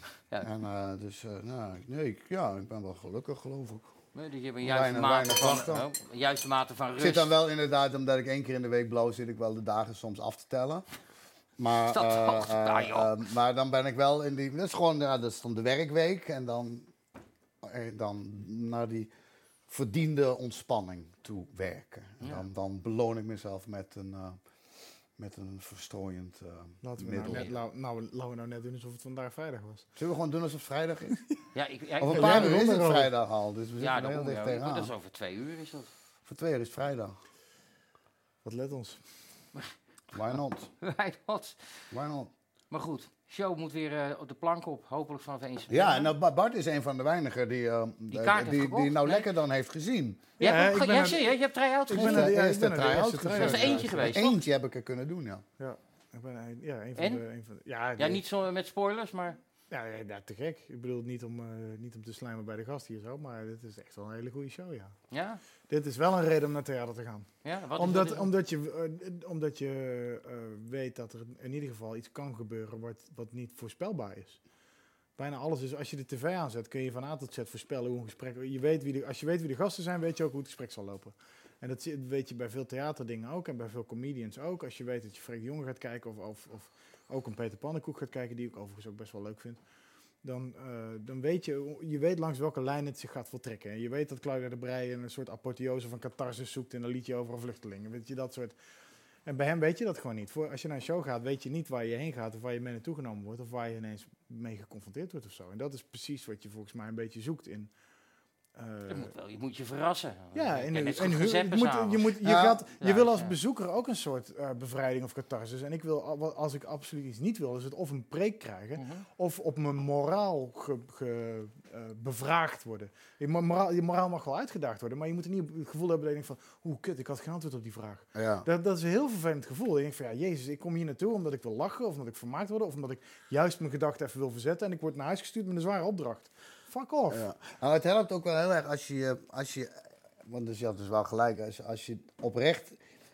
Ja. En eh, dus, eh, nou, nee, ik, ja, ik ben wel gelukkig, geloof ik. Nee, Dus je hebt een Weinig- juiste mate weinig van, klachten. oh, een juiste mate van Ik rust. zit dan wel inderdaad, omdat ik één keer in de week blauw zit, ik wel de dagen soms af te tellen. Maar, Is dat eh, toch? eh, Nou, joh. eh, maar dan ben ik wel in die. Dat is gewoon ja, dat is dan de werkweek en dan, eh, dan naar die verdiende ontspanning toe werken. En Ja. Dan, dan beloon ik mezelf met een, eh, met een verstrooiend eh, Laten we nou middel. net, nou, nou, laten we nou net doen alsof het vandaag vrijdag was. Zullen we gewoon doen alsof het vrijdag is? Ja, ik, ja, ik- Of een Ja, paar we uur is ronden het erover. vrijdag al, dus ja, we dus zitten er heel daarom, dicht ja, dat is tegenaan. over twee uur is dat. Voor twee uur is vrijdag. Wat let ons. Why not? Wij wat. Why not? Maar goed, show moet weer eh, op de plank op. Hopelijk vanaf 1 september. Ja, en nou, Ba- Bart is een van de weinigen die, eh, Die eh, kaart heeft die, die, gekocht, nou nee. lekker dan heeft gezien. Je Ja, hebt, ook ik ge- ben nou- je aan- hebt, zie je, je hebt try-out Ik gezien. ben aan de- Eerste- ik ben aan de eerste eerste try-out. try-out. Er is er eentje geweest, toch? Eentje heb ik er kunnen doen, ja. Ja. Ik ben, nou- ja, een van En? de... Een van de- ja, Ja, de- niet zo met spoilers, maar... Ja, ja, ja, te gek. Ik bedoel, niet om, eh, niet om te slijmen bij de gast hier zo, maar dit is echt wel een hele goede show, ja. Ja, Dit is wel een reden om naar theater te gaan. ja wat is dat Omdat, in- omdat je, eh, omdat je eh, weet dat er in ieder geval iets kan gebeuren wat, wat niet voorspelbaar is. Bijna alles is, als je de tv aanzet, kun je van A tot Z voorspellen hoe een gesprek... Je weet wie de, als je weet wie de gasten zijn, weet je ook hoe het gesprek zal lopen. En dat zie- weet je bij veel theaterdingen ook en bij veel comedians ook. Als je weet dat je Freek de Jonge gaat kijken of, of, of ook een Peter Pannenkoek gaat kijken, die ik overigens ook best wel leuk vind. Dan, eh, dan weet je, je weet langs welke lijn het zich gaat voltrekken. En je weet dat Claudia de Breij een soort apotheose van catharsis zoekt in een liedje over een vluchteling. Weet je, dat soort... En bij hem weet je dat gewoon niet. Voor, als je naar een show gaat, weet je niet waar je heen gaat of waar je mee naartoe genomen wordt of waar je ineens mee geconfronteerd wordt of zo. En dat is precies wat je volgens mij een beetje zoekt in... eh, Je moet, wel, je moet je verrassen. ja, Ik en, ben net zo en, goed hu- gezegd het moet, s'avonds. je, moet, je, Ja. gaat, je Ja, wil als ja. bezoeker ook een soort eh, bevrijding of catharsis. En ik wil, al- wat- als ik absoluut iets niet wil, is het of een preek krijgen... Mhm. of op mijn moraal ge, ge- eh, bevraagd worden. Je mo- moraal, je moraal mag wel uitgedaagd worden... maar je moet er niet het gevoel hebben dat je denkt van... hoe kut, ik had geen antwoord op die vraag. Ja. Dat, dat is een heel vervelend gevoel. Je denkt van, ja, jezus, ik kom hier naartoe omdat ik wil lachen... of omdat ik vermaakt word... of omdat ik juist mijn gedachten even wil verzetten... en ik word naar huis gestuurd met een zware opdracht. Fuck off. Ja. Nou, het helpt ook wel heel erg als je, eh, als je want dus je had dus wel gelijk, als, als je oprecht